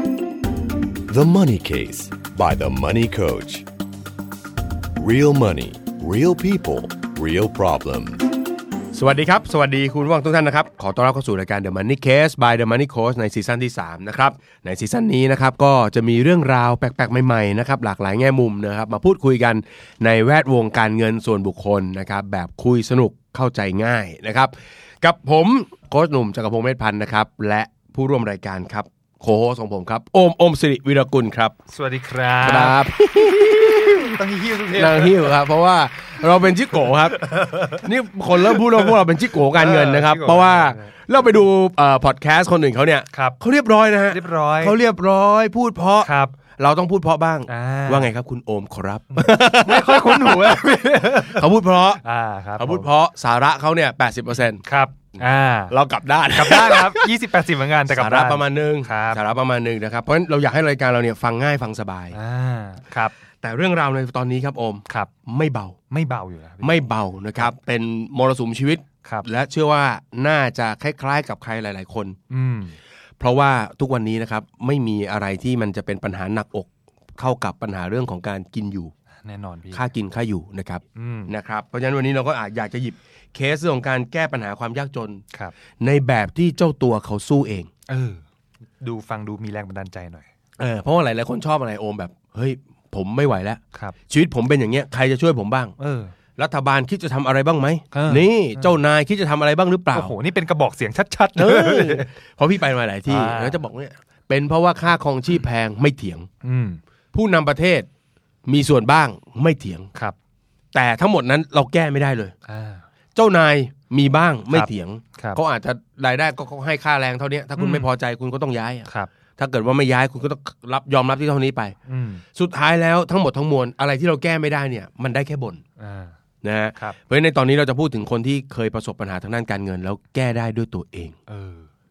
The Money Case by The Money Coach. Real money, real people, real problems. สวัสดีครับ สวัสดีคุณว่างทุกท่านนะครับ ขอต้อนรับเข้าสู่รายการ The Money Case by The Money Coach ในซีซั่นที่ 3 นะครับ ในซีซั่นนี้นะครับ ก็จะมีเรื่องราวแปลกๆ ใหม่ๆ นะครับ หลากหลายแง่มุมนะครับ มาพูดคุยกันในแวดวงการเงินส่วนบุคคลนะครับ แบบคุยสนุกเข้าใจง่ายนะครับ กับผมโค้ชหนุ่มจักรพงศ์เมธพันธ์นะครับ และผู้ร่วมรายการครับโคโฮสของผมครับโอมโอมสิริวิรกุลครับ สวัสดีครับ ครับ ต้องฮิ้วทุกเทป นางหิ้วครับ เพราะว่าเราเป็นจิโกะครับ นี่คนเริ่มพูดว่าพวกเราเป็นจิโกะการเงินนะครับ เพราะว่าเราไปดูพอดแคสต์คนอื่นเขาเนี่ย ครับ เขาเรียบร้อยนะฮะ เรียบร้อย เขาเรียบร้อยพูดเพราะ ครับ เราต้องพูดเพราะบ้าง อ่า ว่าไงครับคุณโอมครับ ไม่ค่อยคุ้นหูอะ เขาพูดเพราะ อ่าครับ เขาพูดเพราะสาระเขาเนี่ยแปดสิบเปอร์เซ็นต์ ครับ อ่า เรากลับด้าน กลับด้านครับยี่สิบแปดสิบเหมือนกันแต่กลับ สา ด้ ระ น ประมาณหนึง ครับ สาระประมาณหนึงนะครับเพราะฉะนั้นเราอยากให้รายการเราเนี่ยฟังง่ายฟังสบาย อ่าครับ แต่เรื่องราวในตอนนี้ครับโอม ครับ ไม่เบา ไม่เบาอยู่นะ ไม่เบานะครับ เป็นมรสุมชีวิต ครับ และเชื่อว่าน่าจะคล้ายๆ กับใครหลาย ๆ คน อืม เพราะว่าทุกวันนี้นะครับไม่มีอะไรที่มันจะเป็นปัญหาหนักอก เข้ากับปัญหาเรื่องของการกินอยู่ แน่นอนพี่ ค่ากินค่าอยู่นะครับ อืม นะครับ เพราะฉะนั้นวันนี้เราก็อาจอยากจะหยิบเคสเรื่องของการแก้ปัญหาความยากจน ครับ ในแบบที่เจ้าตัวเขาสู้เอง เออ ดูฟังดูมีแรงบันดาลใจหน่อย เออเพราะว่าหลายๆคนชอบอะไรโอมแบบเฮ้ยผมไม่ไหวแล้ว ครับ ชีวิตผมเป็นอย่างเงี้ยใครจะช่วยผมบ้าง เออ รัฐบาลคิดจะทำอะไรบ้างไหม เออ นี่เจ้านายคิดจะทำอะไรบ้างหรือเปล่า โอ้โห นี่เป็นกระบอกเสียงชัดๆ เออ เพราะพี่ไปมาหลายที่ อ่า แล้วจะบอกเนี่ยเป็นเพราะว่าค่าครองชีพแพงไม่เถียง อืม ผู้นำประเทศมีส่วนบ้างไม่เถียง ครับ แต่ทั้งหมดนั้นเราแก้ไม่ได้เลย อ่า เจ้านายมีบ้างไม่เถียง ครับ เขาอาจจะรายได้ก็เขาให้ค่าแรงเท่านี้ถ้าคุณ อืม ไม่พอใจคุณก็ต้องย้ายอะ ครับ ถ้าเกิดว่าไม่ย้ายคุณก็ต้องรับยอมรับที่เท่านี้ไป อืม สุดท้ายแล้วทั้งหมดทั้งมวลอะไรที่เราแก้ไม่ได้เนี่ย มันได้แค่บ่น อ่า นะฮะ ครับ เพราะฉะนั้นในตอนนี้เราจะพูดถึงคนที่เคยประสบปัญหาทางด้านการเงิน แล้วแก้ได้ด้วยตัวเอง เออ